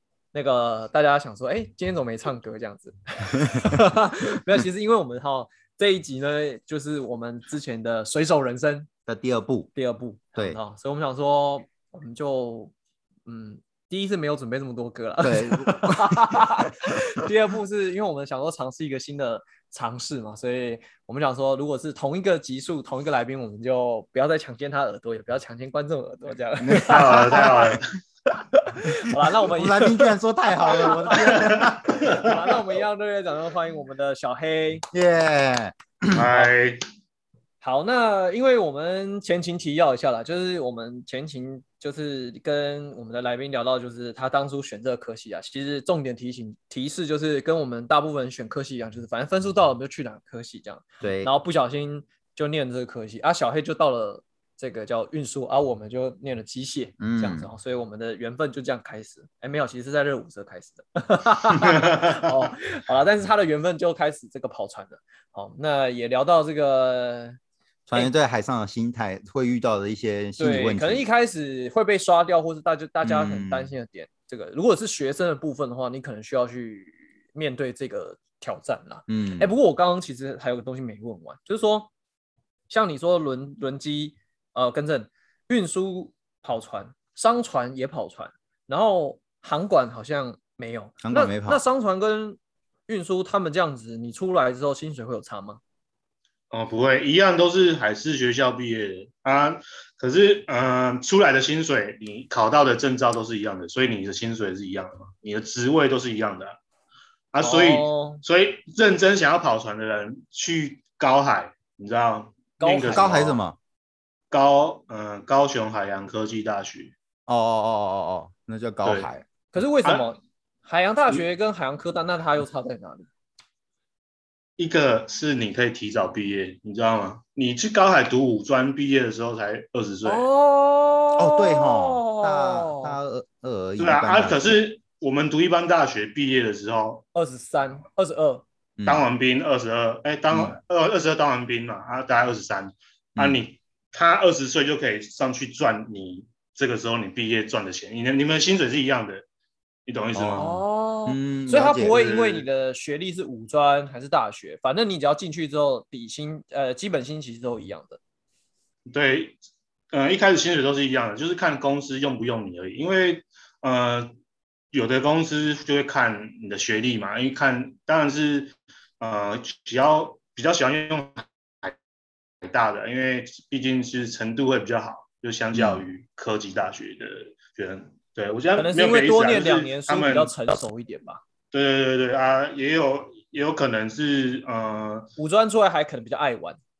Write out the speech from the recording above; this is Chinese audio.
那个大家想说，哎、今天怎么没唱歌这样 子？没有，其实因为我们哈这一集呢，就是我们之前的《水手人生》的第二部，第二部对啊、所以我们想说，我们就嗯，第一是没有准备这么多歌了，对 第二部是因为我们想说尝试一个新的尝试嘛，所以我们想说，如果是同一个集数、同一个来宾，我们就不要再强奸他耳朵，也不要强奸观众耳朵，这 样。太好了，太好了！ 好了，那我们我 来宾居然说太好 了，我的天，好啦那我们一样热烈掌声欢迎我们的小黑。耶！嗨，好，那因为我们前情提要一下啦，就是我们前情就是跟我们的来宾聊到，就是他当初选这个科系啊，其实重点提醒提示就是跟我们大部分人选科系一样，就是反正分数到了我们就去哪个科系这样，对然，后不小心就念这个科系啊，小黑就到了这个叫运输，而、啊我们就念了机械这样子哦，所以我们的缘分就这样开始。哎，没有，其实是在热舞社开始的。 哦，好了，但是他的缘分就开始这个跑船了。好，那也聊到这个，船员对海上的心态会遇到的一些心理对，问题，可能一开始会被刷掉，或是大家大家很嗯担心的点。这个如果是学生的部分的话，你可能需要去面对这个挑战啦。嗯，哎、不过我刚刚其实还有个东西没问完，就是说，像你说轮轮机，呃，更正，运输跑船，商船也跑船，然后航管好像没有，航那管没跑那商船跟运输他们这样子，你出来之后薪水会有差吗？哦，不会，一样都是海事学校毕业的啊。可是，嗯、出来的薪水，你考到的证照都是一样的，所以你的薪水是一样的嘛，你的职位都是一样的啊。啊所以，哦所以认真想要跑船的人去高海，你知道高那个高海什？么？高，嗯、高雄海洋科技大学。哦哦哦哦哦，那叫高对海。可是为啊什么、海洋大学跟海洋科大，那它又差在哪里？一个是你可以提早毕业，你知道吗？你去高海读五专毕业的时候才二十岁，哦哦，对吼，大大二二而已。对啊，一般啊，大可是我们读一般大学毕业的时候，二十三、二十二，嗯当完兵二十二，哎，当嗯二二十二当完兵嘛，啊，大概二十三，啊嗯你，他二十岁就可以上去赚你这个时候你毕业赚的钱，你的你们薪水是一样的，你懂意思吗？哦嗯，所以他了解不会对因对为对你的学历是五专还是大学，反正你只要进去之后，底薪呃基本薪其实都一样的。对，呃，一开始薪水都是一样的，就是看公司用不用你而已。因为，呃，有的公司就会看你的学历嘛，因为看当然是，呃，比较比较喜欢用海海大的，因为毕竟是程度会比较好，就相较于科技大学的学生。对我觉嗯得可能是没有因为别的意多念思啊就是两年书他比们较成熟一点吧。对对对对啊，也有也有可能是呃五专出来还可能比较爱玩，